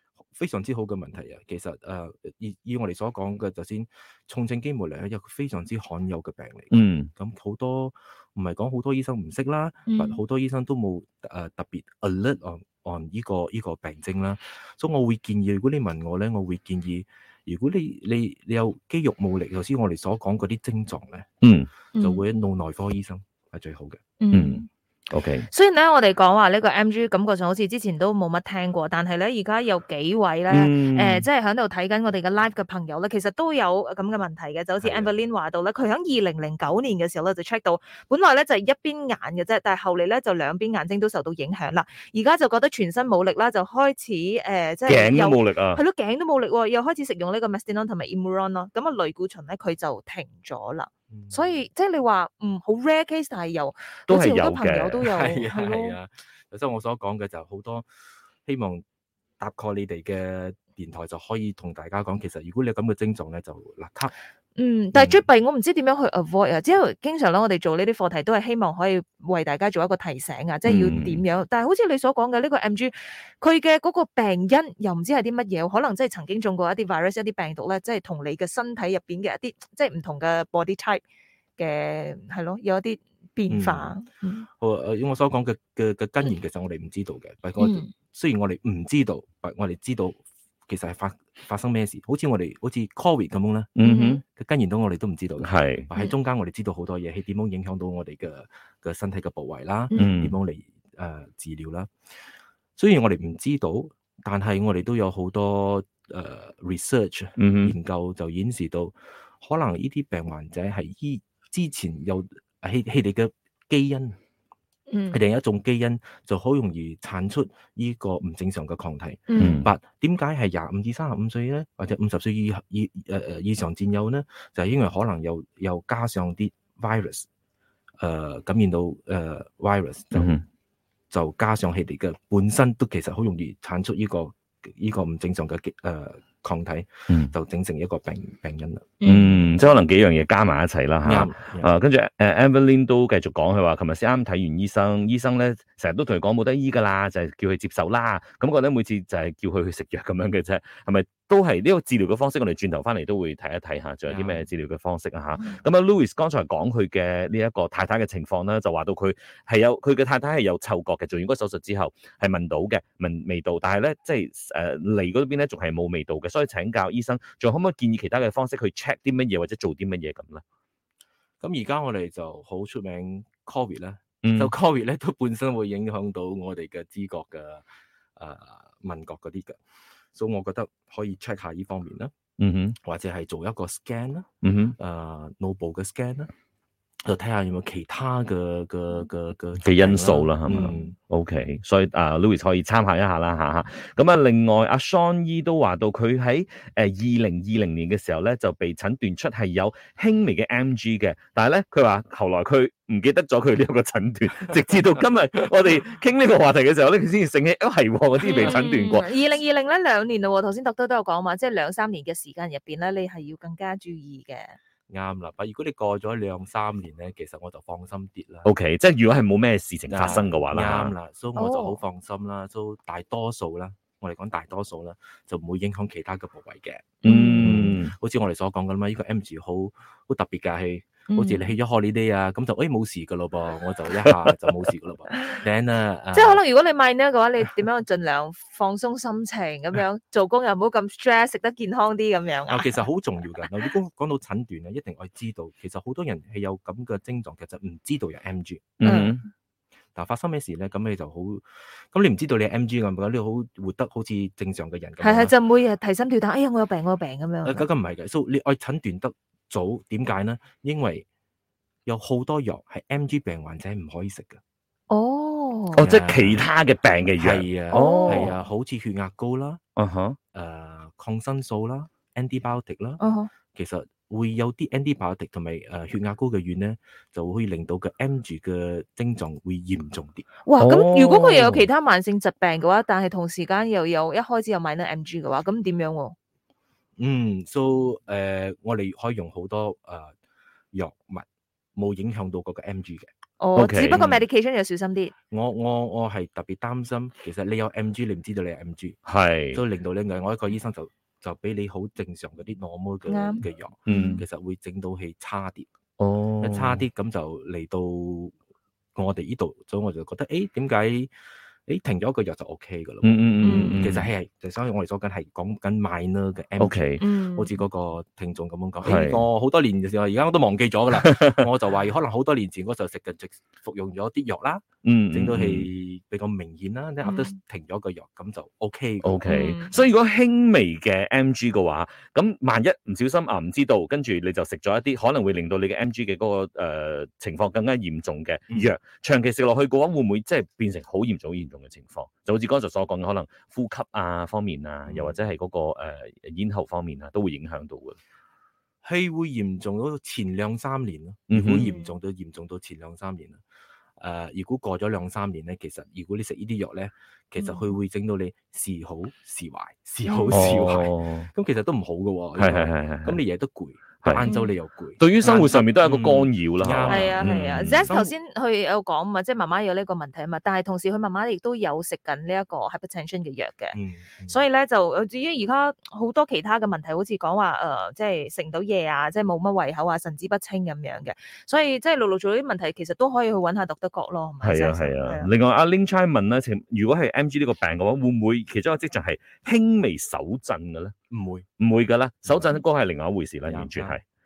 非常之好嘅問題啊！其實誒、呃以以我哋所講嘅，就先重症肌無力係一個非常之罕有嘅病嚟嘅。嗯咁好多唔係講好多醫生唔識啦，嗯但好多醫生都冇誒、呃特別 alert on on 呢、個呢、個病徵啦。所以我會建議，如果你問我咧，我會建議，如果你你你有肌肉冇力，頭先我哋所講嗰啲症狀咧，嗯嗯就會腦內科醫生係最好嘅。嗯。，O K，雖然咧，我哋講話呢個 MG 感覺上好似之前都冇乜聽過，但係咧而家有幾位咧。誒、誒呃即係喺度睇緊我哋嘅 live 嘅朋友咧，其實都有呃咁嘅問題嘅，就好似係啊 Evelyn 話到咧，佢喺二零零九年嘅時候咧就 check 到，本來咧就係一邊眼嘅啫，但係後嚟咧就兩邊眼睛都受到影響啦，而家就覺得全身冇力啦，就開始誒、呃即係頸有都冇力啊係！咯，頸都冇力喎，又開始食用呢個 Mestinon 同埋 i m u r o n 咯，咁啊類固醇咧佢就停咗啦，嗯所 以即係你話嗯好 rare case，但係又都好似係有好多朋友嘅，都有係啊係係咯，啊，頭先我所講嘅就好多希望搭蓋你哋嘅電台就可以同大家講，其實如果你有咁嘅症狀咧，就立刻。嗯，但係最嗯弊我唔知點樣去 avoid 啊，即係經常咧我哋做呢啲課題都係希望可以為大家做一個提醒啊，即係要點樣，但係好似你所講嘅呢個 MG，佢嘅嗰個病因又唔知係啲乜嘢，可能即係曾經中過一啲 virus 一啲病毒咧，即係同你嘅身體入邊嘅一啲即係唔同嘅 body type 嘅係咯，有一啲變化，嗯好誒，因為我所講嘅嘅嘅根源，其實我哋唔知道嘅。但係我嗯雖然我哋唔知道，但我哋知道其實係發發生咩事。好似我哋好似 Covid 咁樣咧，嗯嘅根源都我哋都唔知道哼，嘅。係，但喺中間我哋知道好多嘢，係點樣影響到我哋嘅嘅身體嘅部位啦，點嗯樣嚟誒治療啦。雖然我哋唔知道，但係我哋都有好多誒 research 嗯哼，研究就顯示到，可能呢啲病患者係依之前有係佢哋嘅基因。嗯佢哋有一種基因就好容易產出呢個唔正常嘅抗體。嗯但點解係廿五至三十五歲咧，或者五十歲以以誒誒以上佔有咧？就係、因為可能又又加上啲 virus，誒、感染到誒、呃 virus 就、嗯哼就加上佢哋嘅本身都其實好容易產出呢、個呢、個唔正常嘅誒、呃抗體，嗯就整成一個病病因啦。嗯，即係可能幾樣嘢加埋一齊啦嚇。啱、啱啊，跟住誒 Evelyn 都繼續講，佢話琴日先啱睇完醫生，醫生咧成日都同佢講冇得醫㗎啦，就係、叫佢接受啦。咁覺得每次就係叫佢去食藥咁樣嘅啫，係咪都係呢個治療嘅方式？我哋轉頭翻嚟都會睇一睇下，仲有啲咩治療嘅方式啊嚇。咁啊，Louis 剛才講佢嘅呢一個太太嘅情況咧，就話到佢係有佢嘅太太係有嗅覺嘅，做完嗰個手術之後係聞到嘅聞味道，但係咧即係誒嚟嗰邊咧仲係冇味道嘅，所以請教醫生，仲可唔可以建議其他嘅方式去 check 啲乜嘢或者做啲乜嘢咁咧？咁而家我哋就好出名 Covid 啦。嗯就 Covid 咧都本身會影響到我哋嘅知覺嘅誒、呃敏覺嗰啲嘅，所以我覺得可以 check 下呢方面啦，嗯哼或者係做一個 scan 啦，呃嗯哼。誒、腦部嘅 scan 啦，就睇下有冇其他嘅嘅嘅嘅嘅因素啦係啊嘛嗯 OK，所以啊，Louis 可以參考一下啦嚇嚇。咁啊，另外阿 Sean 姨都話到佢喺誒呃二零二零年嘅時候咧，就被診斷出係有輕微嘅 MG 嘅，但係咧佢話後來佢唔記得咗佢呢一個診斷， 直至到今日我哋傾呢個話題嘅時候咧，佢先至醒起，哦係喎，我之前被診 斷啊過。二零二零咧兩年咯喎，頭先特都都有講嘛，即係兩三年嘅時間入邊咧，你係要更加注意嘅。啱啦。但如果你過咗兩三年咧，其實我就放心啲啦。 OK，即係如果係冇咩事情發生嘅話啦啊啱。啦，所以我就好哦放心啦。都大多數啦，我哋講大多數啦，就唔會影響其他嘅部位嘅。嗯，好似我哋所講咁啦，呢、個 M 字好好特別㗎，係嗯好似你去咗 holiday 啊，咁就誒冇事㗎咯噃，我就一下就冇事㗎咯噃。Then 啊，即係可能如果你買呢嘅話，你點樣盡量放鬆心情咁樣，做工又唔好咁 stress，食得健康啲咁樣啊啊，。其實好重要㗎。嗱，如果講到診斷啊咧，一定我知道，其實好多人係有咁嘅症狀，其實唔知道有 M G。嗯但發生咩事咧？咁你就好，咁你唔知道你係 M G 咁，你好活得好似正常嘅人咁樣係啦。係就每日提心吊膽，哎呀我有病我有病咁樣誒，啊。咁咁唔係嘅，所以你愛診斷得早，點解咧？因為有好多藥係 M G 病患者唔可以食嘅，哦，哦，即係其他嘅病嘅藥。啊係啊，哦係啊，好似血壓高啦，啊哈，誒呃抗生素啦，antibiotic 啦，哦，其實會有啲 antibiotic 同埋誒血壓高嘅丸咧，就可以令到個 M G 嘅症狀會嚴重啲。哇！哦咁如果佢又有其他慢性疾病嘅話，但係同時間又有一開始又買呢 MG 嘅話，咁點樣喎？嗯，so 誒、我哋可以用好多誒、呃、藥物，冇影響到嗰個 M G 嘅。哦， OK 只不過嗯 medication 要小心啲。我我我係特別擔心，其實你有 M G，你唔知道你有 M G，係，嗯所以令到你我一個醫生就就俾你好正常嗰啲 normal 嘅啱嘅藥，嗯其，實會整到氣差啲，哦一差啲咁就嚟到我哋呢度，所以我就覺得誒點解誒停咗一個藥就 O K 噶啦嗯，嗯嗯嗯，其實係就所以我哋所緊係講緊 minor 嘅 M O G。 K。嗯，好似嗰個聽眾咁樣講，係誒我好多年嘅時候，而家我都忘記咗㗎啦。我就話可能好多年前嗰時候食嘅，直服用咗啲藥啦，嗯，整到係比較明顯啦，啲 after 嗯停咗個藥咁就 OK 㗎。 O K，嗯所以如果輕微嘅 M G 嘅話，咁萬一唔小心啊唔知道，跟住你就食咗一啲可能會令到你嘅 M G 嘅嗰、個、呃、情況更加嚴重嘅嗯藥，長期食落去嘅話，會唔會即係變成好嚴重、好嚴重嘅情況？就好似剛才所講嘅，可能呼吸啊方面啊，嗯又或者係嗰、個、呃、咽喉方面啊，都會影響到嘅。係會嚴重到前兩三年咯，嗯如哼果嚴重到嚴重到前兩三年啦。誒、如果過咗兩三年咧，其實如果你食呢啲藥咧，其實嗯佢會整到你時好時壞，時好時壞，咁、哦，其實都唔好㗎喎。係係係係。咁你日日都攰，係晏晝你又攰。對於生活上面都係一個干擾啦，嗯係嘛係啊嗯係啊嗯，Zest 生頭先佢有講嘛，即係媽媽有呢個問題啊嘛，但係同時佢媽媽亦都有食緊呢一個 hypertension 嘅藥嘅，嗯，嗯所以咧就呃至於而家好多其他嘅問題，好似講話誒，即係食唔到嘢啊，即係冇乜胃口啊，神志不清咁樣嘅，所以即係陸陸續續啲問題，其實都可以去揾下獨德國咯，係咪係啊 Zest？係係啊，另外阿 Ling Chai 問咧，請如果係 M G 呢個病嘅話，會唔會其中一個跡象係輕微手震嘅咧？唔會。唔會㗎啦，手震歌係另外一回事啦，啱完全係。